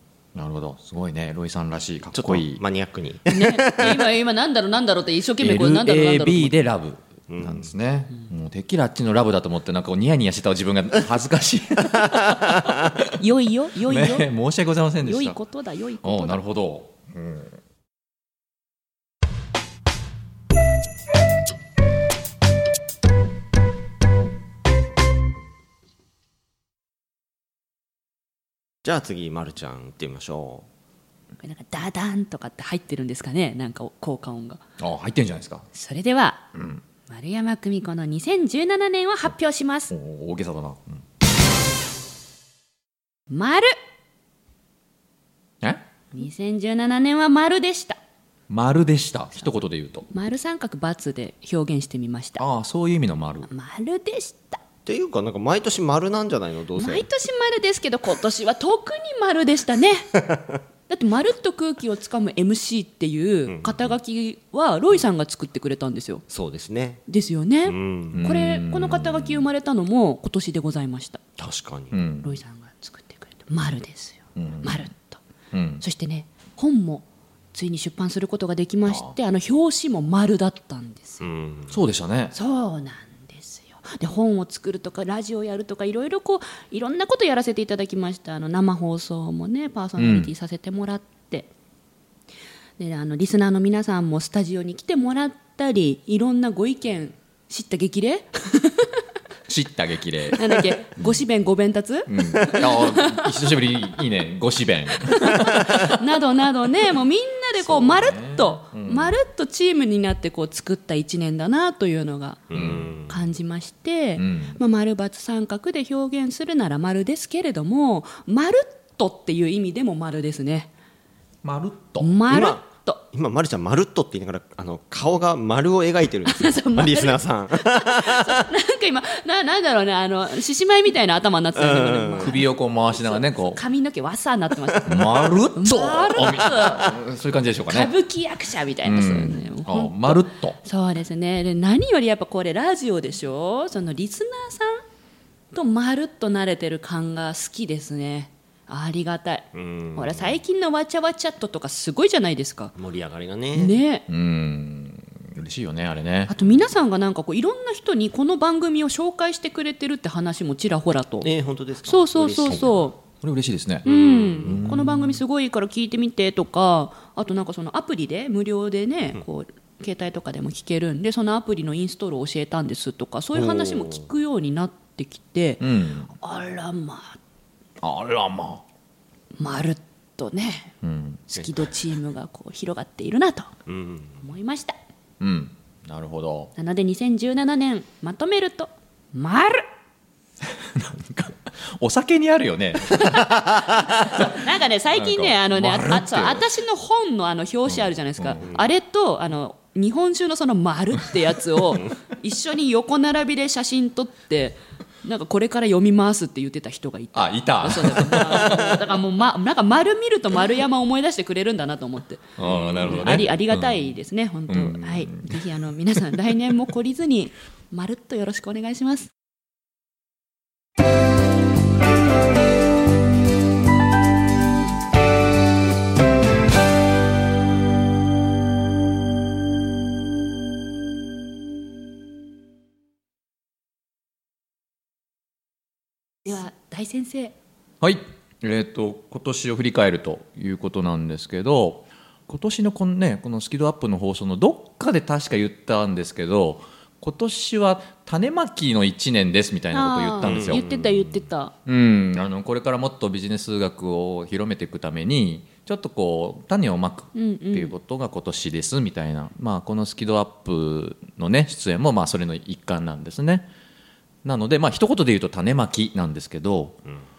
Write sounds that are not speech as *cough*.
なるほど。すごいね。ロイさんらしいかっちょっこといい。マニアックにね今今なんだろうなんだろうって一生懸命これなんだろうなんだろうと思 LAB ってでラブなんですね、もうてっきりあっちのラブだと思ってなんかこうニヤニヤしてた自分が恥ずかしい良いよ良いねよ *laughs* 申し訳ございませんで良しいたことだ良いこおとうなだるほどじゃあ次まるちゃん行ってみましょなんかダダンとかって入ってるんですかねなんか効果音があ入ってんじゃないですかそれでは、丸山久美子の2017年を発表しますおう大げさだな、うん丸え2017年は丸でした丸でした一言で言うと丸三角×で表現してみましたああそういう意味の丸丸でしたうっていうかなんか毎年丸なんじゃないのどうせ毎年丸ですけど今年は特に丸でした *laughs* ねだって「まるっと空気をつかむ MC」っていう肩書きはロイさんが作ってくれたんですよそうですねですよね、うんこれこの肩書き生まれたのも今年でございました確かに、うんロイさんが作ってくれた丸ですよ、丸っとうんそしてね本もついに出版することができましてあの表紙も丸だったんですようんそうでしたねそうなんですよで本を作るとかラジオやるとかいろいろこういろんなことやらせていただきましたあの生放送もねパーソナリティさせてもらって、であのリスナーの皆さんもスタジオに来てもらったりいろんなご意見知った激励 *laughs* 知った激励なんだっけご指弁ご弁達、うん、ああ久しぶりいいねごし弁 *laughs* などなどね、もうみんなでこう、まるっと、まるっとチームになってこう作った1年だなというのが感じまして、んまあ、丸×三角で表現するなら丸ですけれども、まるっとっていう意味でも丸ですね。まるっとまるっと。 *laughs* 今まるちゃんまるっとって言いながらあの顔が丸を描いてるんです *laughs* そよう丸リスナーさんなんか今、ななんだろうね、あの、獅子舞みたいな頭になってたんだけど、今首をこう回しながらねこ髪の毛わさになってました。うまるっとまるっとあそういう感じでしょうか歌ね舞伎役者みたいな、そういうね、もうあまるっとそうですねで何よりやっぱこれラジオでしょそのリスナーさんとまるっと慣れてる感が好きですねありがたいほら最近のわちゃわちゃっととかすごいじゃないですか盛り上がりがねねうん嬉しいよねあれねあと皆さんがなんかこういろんな人にこの番組を紹介してくれてるって話もちらほらと、ね本当ですかそうそうそううそこれ嬉しいですね、ううんこの番組すごいいいから聞いてみてとかあとなんかそのアプリで無料でねこう携帯とかでも聞けるんでそのアプリのインストールを教えたんですとかそういう話も聞くようになってきてうん、あらまああらままるっとねあうん、スキドチームがこう広がっているなとうん思いましたうん、なるほ *laughs* どなので2017年まとめると「まるお酒にあるよねなんかね最近ねなあんかのねあ丸ってあそう私の本のあの表紙あるじゃないですか、あれとあの日本中のその丸ってやつを一緒に横並びで写真撮ってなんかこれから読みますって言ってた人がいて。あいたそうだからまあだからもう、ま、なんか丸見ると丸山思い出してくれるんだなと思って、あなるほどねありありがたいですね、本当、はい、ぜひあの皆さん来年も懲りずにまるっとよろしくお願いします。では大先生はいえっ、と今年を振り返るということなんですけど今年のこのねこのスキドアップの放送のどっかで確か言ったんですけど今年は種まきの1年ですみたいなことを言ったんですよ。あー言ってた言ってた、うん、あのこれからもっとビジネス数学を広めていくためにちょっとこう種をまくっていうことが今年ですみたいな、まあ、このスキドアップのね出演もまあそれの一環なんですねなのでまあ一言で言うと種まきなんですけど、